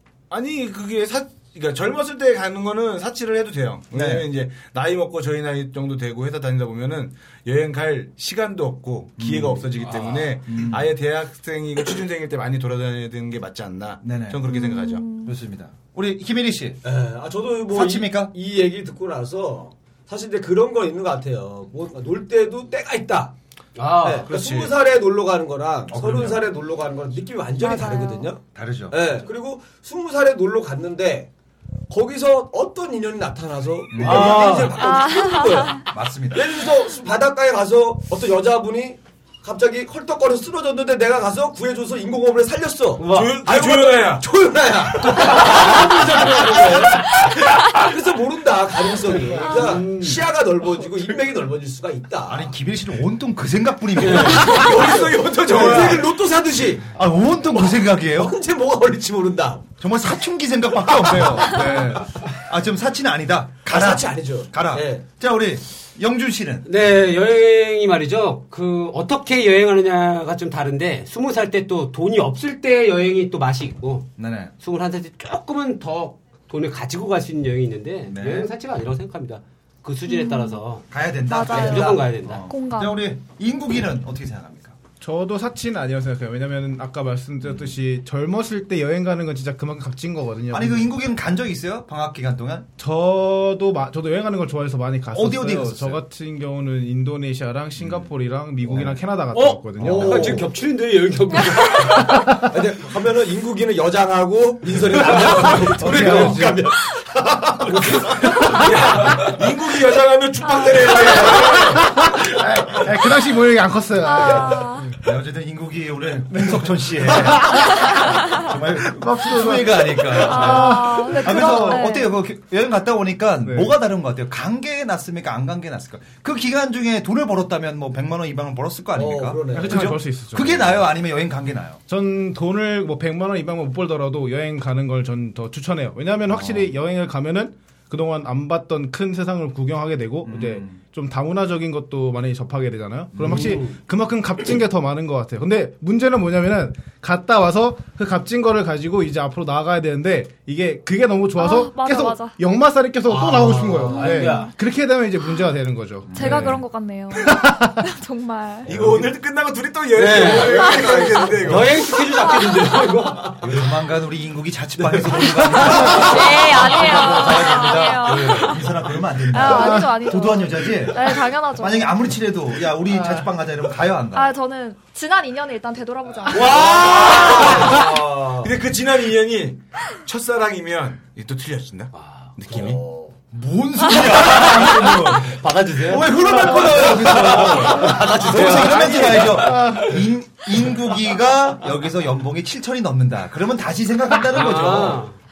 아니 그게 사 그러니까 젊었을 때 가는 거는 사치를 해도 돼요. 왜냐면 네. 이제 나이 먹고 저희 나이 정도 되고 회사 다니다 보면은 여행 갈 시간도 없고 기회가 음. 없어지기 아, 때문에 음. 아예 대학생이고 취준생일 때 많이 돌아다녀야 되는 게 맞지 않나. 네네. 전 그렇게 생각하죠. 그렇습니다. 우리 김일희 씨. 아, 저도 뭐 사치입니까? 이, 이 얘기 듣고 나서 사실 이제 그런 건 있는 것 같아요. 뭐 놀 때도 때가 있다. 예, 그러니까 아, 그렇지. 스무 살에 놀러 가는 거랑 어, 서른 그럼요. 살에 놀러 가는 거랑 느낌이 완전히 다르거든요. 다르죠. 네, 그리고 스무 살에 놀러 갔는데 거기서 어떤 인연이 나타나서 아. 내 인생을 바꿔주는 거예요. 맞습니다. 예를 들어서 바닷가에 가서 어떤 여자분이 갑자기 헐떡거려서 쓰러졌는데 내가 가서 구해줘서 인공호흡을 살렸어. 조연- 알고 조연아야. 봤더니 조연아야. 아무 상관없는 거예요. 그래서 모른다 가능성이. 음. 그러니까 시야가 넓어지고 인맥이 넓어질 수가 있다. 아니 김일희 씨는 온통 그 생각뿐입니다. 네. 머릿속이 온통 저거야. 저거야. 로또 사듯이. 아, 온통 그 생각이에요? 언제 뭐가 걸릴지 모른다. 정말 사춘기 생각밖에 없네요. 네. 아, 지금 사치는 아니다. 가라. 사치 아니죠. 예. 가라. 자, 우리 영준 씨는 네, 여행이 말이죠. 그 어떻게 여행하느냐가 좀 다른데 스무 살 때 또 돈이 없을 때 여행이 또 맛이 있고 네네. 스물한 살 때 조금은 더 돈을 가지고 갈 수 있는 여행이 있는데 네. 여행 사치가 아니라고 생각합니다. 그 수준에 음. 따라서 가야 된다. 어. 네, 무조건 가야 된다. 자, 우리 인국이는 어떻게 생각합니까? 저도 사치는 아니라고 생각해요. 왜냐면 아까 말씀드렸듯이 젊었을 때 여행 가는 건 진짜 그만큼 값진 거거든요. 아니 그 인국인 간 적 있어요? 방학 기간 동안? 저도 마- 저도 여행 가는 걸 좋아해서 많이 갔었어요. 어디 어디 갔었어요? 저 같은 경우는 인도네시아랑 싱가포르랑 미국이랑 네. 캐나다 갔다 어? 왔거든요. 네, 어. 약간 지금 겹치는데 여행 겹고. 근데 하면은 인국이는 여장하고 민선이는 남자하고 둘이 가면. 야, 인국이 여장하면 축방되네. 아, 그 당시 모형이 안 컸어요. 아. 네, 어쨌든 인국이 올해 홍석천 네. 씨의 정말 수혜가 아닐까. 아, 아, 근데 그래서 그런- 네. 어때요? 그 여행 갔다 오니까 네. 뭐가 다른 것 같아요? 간 게 낫습니까? 안 간 게 낫을까? 그 기간 중에 돈을 벌었다면 뭐 100만 원, 2만 원 벌었을 거 어, 아닙니까? 그러네. 그렇죠, 벌수 있었죠. 그게 나요? 아니면 여행 간 게 나요? 전 돈을 뭐 100만 원, 200만 원 못 벌더라도 여행 가는 걸 전 더 추천해요. 왜냐하면 아. 확실히 여행을 가면은 그동안 안 봤던 큰 세상을 구경하게 되고 음. 이제 좀 다문화적인 것도 많이 접하게 되잖아요. 그럼 확실히 음. 그만큼 값진 게 더 많은 것 같아요. 근데 문제는 뭐냐면은 갔다 와서 그 값진 거를 가지고 이제 앞으로 나아가야 되는데 이게 그게 너무 좋아서 아, 맞아, 계속 맞아. 역마살이 계속 또 나오고 싶은 거예요. 네. 아이고야. 그렇게 되면 이제 문제가 되는 거죠. 제가 네. 그런 것 같네요. 정말. 이거 오늘 끝나고 둘이 또 여행. 네. 여행 가야겠는데, 이거. 이거 조만간 우리 인국이 자취방에서 보는 거 네, 아니에요. 아닙니다. 네, 이 사람 그러면 안 됩니다. 아, 아니죠, 아니죠. 도도한 여자지? 네, 당연하죠. 만약에 아무리 칠해도 야 우리 자취방 가자 이러면 가요 안 가? 어. 아, 저는 지난 2년을 일단 되돌아보자. 근데 그 지난 인연이 첫사랑이면 이게 또 틀려진다. 느낌이. 뭔 어. 소리야? 받아주세요. 왜 흐름을 끊어요, 여기서? 여기서 이런 멘트 가야죠. 인, 인구기가 여기서 연봉이 7천이 넘는다. 그러면 다시 생각한다는 거죠.